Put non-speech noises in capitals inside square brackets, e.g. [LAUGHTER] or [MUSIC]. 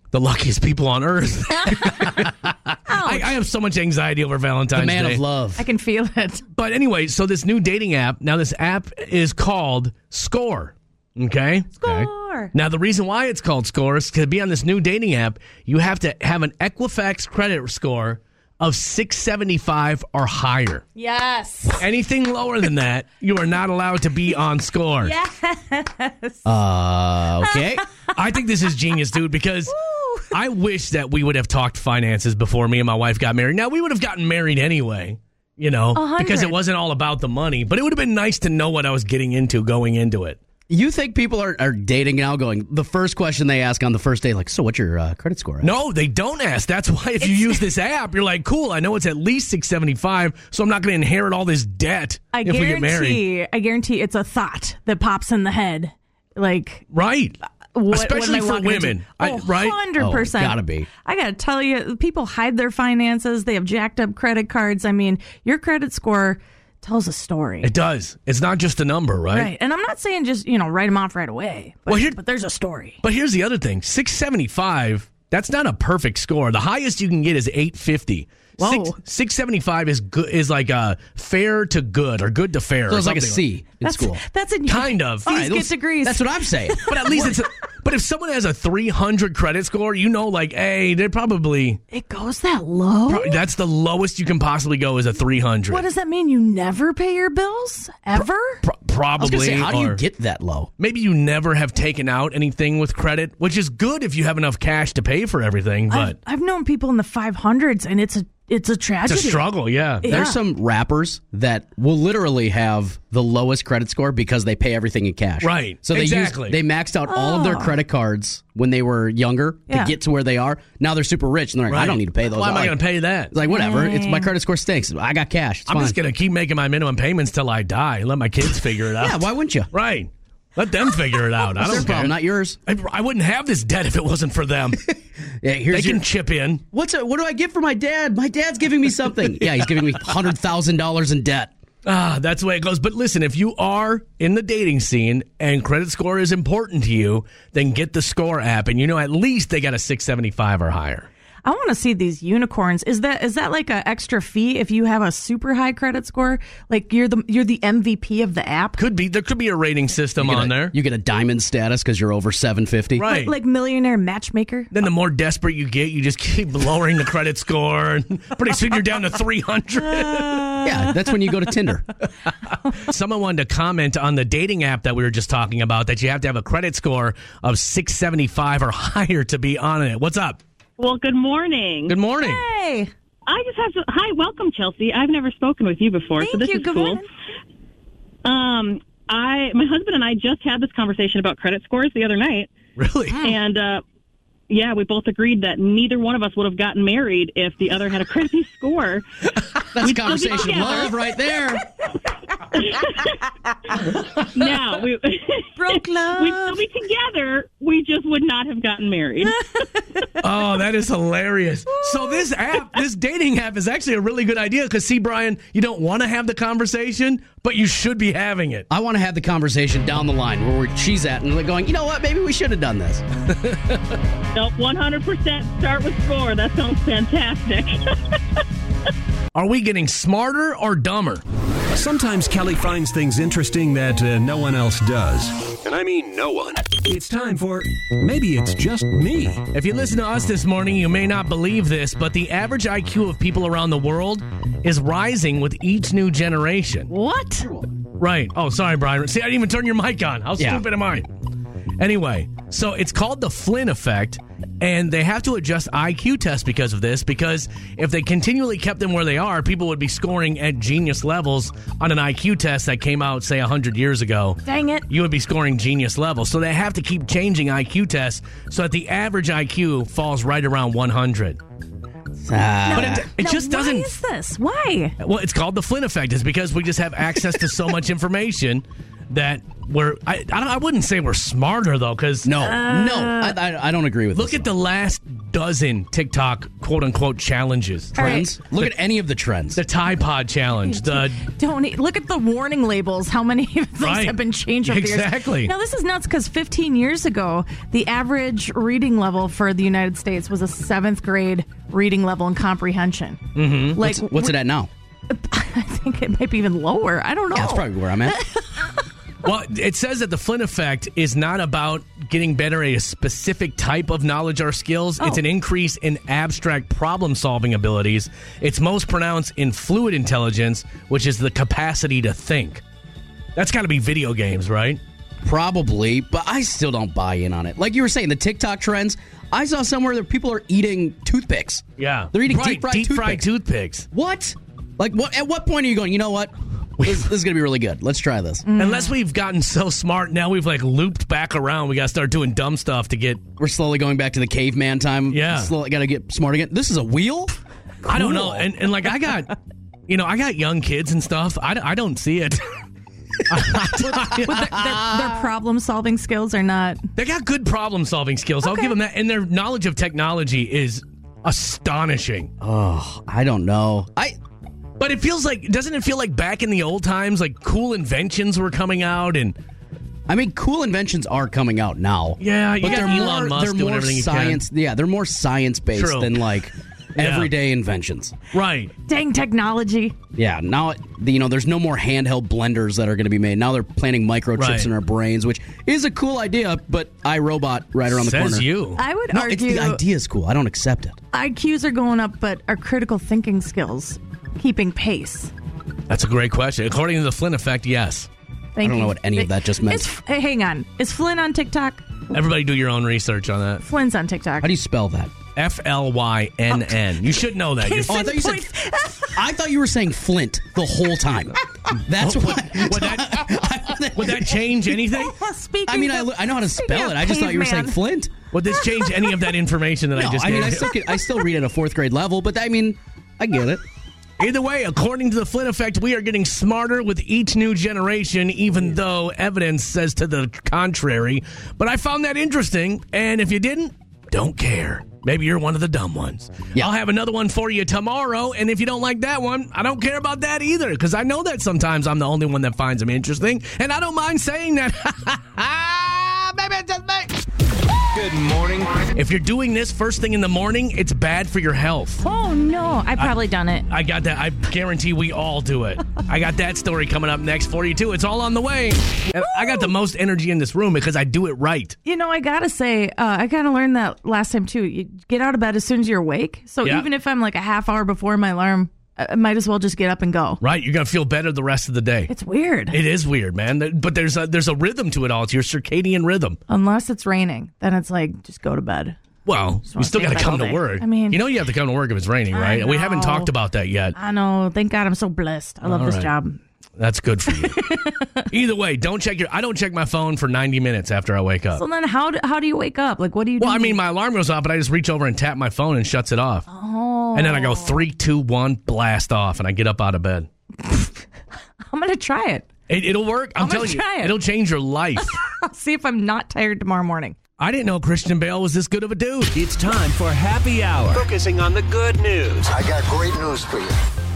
the luckiest people on [LAUGHS] earth. I, I have so much anxiety over Valentine's The man Day. of love. I can feel it. But anyway, so this new dating app, now this app is called Score. Okay? Score. Score. Now, the reason why it's called Score is to be on this new dating app, you have to have an Equifax credit score of 675 or higher. Yes. Anything lower than that, you are not allowed to be on Score. Uh, okay. I think this is genius, dude, [LAUGHS] because I wish that we would have talked finances before me and my wife got married. Now, we would have gotten married anyway, you know, hundred. because it wasn't all about the money, but it would have been nice to know what I was getting into going into it. you think people are, are dating now going, the first question they ask on the first day, like, so what's your uh, credit score? at?" No, they don't ask. That's why if you use [LAUGHS] this app, you're like, cool, I know it's at least 675, so I'm not going to inherit all this debt I if we get married. guarantee. I guarantee it's a thought that pops in the head. Like Right. what, Especially what am I for walking into? women. I- Oh, right? 100%. Oh, gotta be. I got to tell you, people hide their finances. They have jacked up credit cards. I mean, your credit score tells a story. It does. It's not just a number, right? right. And I'm not saying just, you know, write them off right away. But, Well, here- but there's a story. But here's the other thing 675, that's not a perfect score. The highest you can get is 850. Whoa. 675 is good is like a fair to good or good to fair. So or it's like a something. C in That's school. That's in Kind of. These All right, get let's- degrees. That's what [LAUGHS] I'm saying. But at least it's a, but if someone has a 300 credit score, you know like hey, they're probably it goes that low. that's the lowest you can possibly go is a 300. what does that mean? You never pay your bills ever? Pro- I probably was gonna say, how do or- you get that low? Maybe you never have taken out anything with credit, which is good if you have enough cash to pay for everything, I've, but I've known people in the 500s, and it's a it's a tragedy. it's a struggle, yeah. Yeah. There's some rappers that will literally have the lowest credit score because they pay everything in cash. Right. So they used- Exactly. they maxed out all of their credit cards when they were younger Oh. Yeah. to get to where they are. Now they're super rich and they're like, I Right. don't need to pay those. Why am I like- going to pay that? It's like whatever. It's my credit score stinks. I got cash. It's I'm fine. just gonna keep making my minimum payments till I die. and Let my kids figure it out. Yeah. Why wouldn't you? Right. Let them figure it out. I It's don't their care. problem, not yours. I, I wouldn't have this debt if it wasn't for [LAUGHS] them. Yeah. they Here's can your. chip in. [LAUGHS] What's a, what do I get for my dad? My dad's giving me something. yeah, he's giving me hundred thousand dollars in debt. Ah, that's the way it goes. But listen, if you are in the dating scene and credit score is important to you, then get the Score app, and you know at least they got a 675 or higher. I want to see these unicorns. Is that is that like an extra fee if you have a super high credit score? Like you're the you're the MVP of the app. Could be there could be a rating system You get on a- there. You get a diamond status because you're over 750. Right. Like, like millionaire matchmaker. then the more desperate you get, you just keep lowering the credit score, [LAUGHS] and pretty soon you're down to 300. Yeah, that's when you go to Tinder. Someone wanted to comment on the dating app that we were just talking about that you have to have a credit score of 675 or higher to be on it. What's up? Well, good morning. Good morning. Hey, I just have some, hi, welcome Chelsea. I've never spoken with you before, so Thank this you. is Good cool. morning. Um, I my husband and I just had this conversation about credit scores the other night, [LAUGHS] Really? Hmm. and uh, yeah, we both agreed that neither one of us would have gotten married if the other had a [LAUGHS] credit score. That's We'd still be conversation together. love right there. Now we [LAUGHS] broke we'd love. still be together. We just would not have gotten [LAUGHS] married. Oh, that is hilarious. So this app, this dating app is actually a really good idea because see, Brian, you don't want to have the conversation, but you should be having it. I want to have the conversation down the line where we're, she's at and like going, you know what? Maybe we should have done this. Nope, one hundred percent. Start with score. That sounds fantastic. [LAUGHS] Are we getting smarter or dumber? Sometimes Kelly finds things interesting that uh, no one else does. And I mean no one. It's time for Maybe It's Just Me. If you listen to us this morning, you may not believe this, but the average IQ of people around the world is rising with each new generation. What? Right. Oh, sorry, Brian. See, I didn't even turn your mic on. How Yeah. stupid am I? Anyway, so it's called the Flynn effect, and they have to adjust IQ tests because of this. Because if they continually kept them where they are, people would be scoring at genius levels on an IQ test that came out, say, 100 years ago. Dang it. You would be scoring genius levels. So they have to keep changing IQ tests so that the average IQ falls right around 100. Ah. But it, it Now, just Why doesn't is this? Why? well, it's called the Flynn effect. Is because we just have access to so much information that we're. I I, don't, I wouldn't say we're smarter though, because no, no, I, I, I don't agree with Look this. at the last dozen TikTok quote unquote challenges. trends. Look at any of the trends. The Tide Pod challenge. The Don't e- look at the warning labels. How many [LAUGHS] of things Right. have been changed over the Exactly. years? Now this is nuts because 15 years ago, the average reading level for the United States was a seventh grade reading level in comprehension. Mm-hmm. Like What's it at now? [LAUGHS] I think it might be even lower. I don't know. That's probably where I'm at. well, it says that the Flynn effect is not about getting better at a specific type of knowledge or skills. It's Oh. an increase in abstract problem solving abilities. It's most pronounced in fluid intelligence, which is the capacity to think. That's got to be video games, right? Probably, but I still don't buy in on it. Like you were saying, the TikTok trends. I saw somewhere that people are eating toothpicks. Yeah, they're eating Right, deep fried toothpicks. toothpicks. What? Like what? At what point are you going? You know what? This, this is gonna be really good. Let's try this. Unless we've gotten so smart, now we've like looped back around. We got to start doing dumb stuff to get. We're slowly going back to the caveman time. Yeah. slowly got to get smart again. This is a wheel. I don't know, and and like I got, [LAUGHS] you know, I got young kids and stuff. I, d- I don't see it. [LAUGHS] Their- their problem solving skills are not. they got good problem solving skills. I'll Okay. give them that, and their knowledge of technology is astonishing. Oh, I don't know. I But it feels like doesn't it feel like back in the old times, like cool inventions were coming out, and I mean, cool inventions are coming out now. Yeah, you but got they're Elon more, Musk they're doing more everything he can. science. Yeah, they're more science based True. [LAUGHS] than like everyday inventions. right. Dang technology. Yeah, now you know there's no more handheld blenders that are going to be made. Now they're planting microchips Right. in our brains, which is a cool idea. But iRobot right around the Says corner. you. I would No, it's argue the idea is cool. I don't accept it. IQs are going up, but our critical thinking skills keeping pace. That's a great question. According to the Flynn effect, yes. Thank don't you. know what any of that just meant. Is- hey, hang on. Is Flynn on TikTok? Everybody do your own research on that. Flynn's on TikTok. How do you spell that? F L Y N N. You should know that. You're- Oh, I thought you said. [LAUGHS] I thought you were saying Flint the whole time. That's Would- what. would that- Oh. would that change anything? Speaking I mean, I, of- lo- I know how to speaking spell of it. I just thought you were saying caveman, Flint. Would this change any of that information that No, I just I gave? mean, I you? still can, I still read at a fourth grade level, but I mean, I get it. Either way, according to the Flynn effect, we are getting smarter with each new generation, even though evidence says to the contrary. But I found that interesting, and if you didn't, Don't care. Maybe you're one of the dumb ones. I'll have another one for you tomorrow. And if you don't like that one, I don't care about that either because I know that sometimes I'm the only one that finds them interesting. And I don't mind saying that. [LAUGHS] Good morning. If you're doing this first thing in the morning, it's bad for your health. Oh no, I probably done it. I got that. I guarantee we all do it. I got that story coming up next for you, too. It's all on the way. And I got the most energy in this room because I do it right. You know, I gotta say, uh, I kind of learned that last time too. You get out of bed as soon as you're awake. So Yeah. even if I'm like a half hour before my alarm, I I might as well just get up and go. Right? You're going to feel better the rest of the day. It's weird. It is weird, man. There- But there's a, there's a rhythm to it all. It's your circadian rhythm. Unless it's raining, then it's like just go to bed. Well, Just you wanna still stay got to up all come to day. work. I mean- you know you have to come to work if it's raining, I right? We haven't know. talked about that yet. I know. Thank God, I'm so blessed. I love All this right. job. That's good for [LAUGHS] you. Either way, don't check your. I don't check my phone for 90 minutes after I wake up. So then, how do, how do you wake up? Like, what do you do? Well, I mean, my alarm goes off, but I just reach over and tap my phone and shuts it off. oh, And then I go three, two, one, blast off, and I get up out of bed. I'm gonna try it. It, it'll work. I'm, I'm gonna telling try you, it. it'll change your [LAUGHS] life. I'll see if I'm not tired tomorrow morning. I didn't know Christian Bale was this good of a dude. It's time for happy hour. Focusing on the good news. I got great news for you.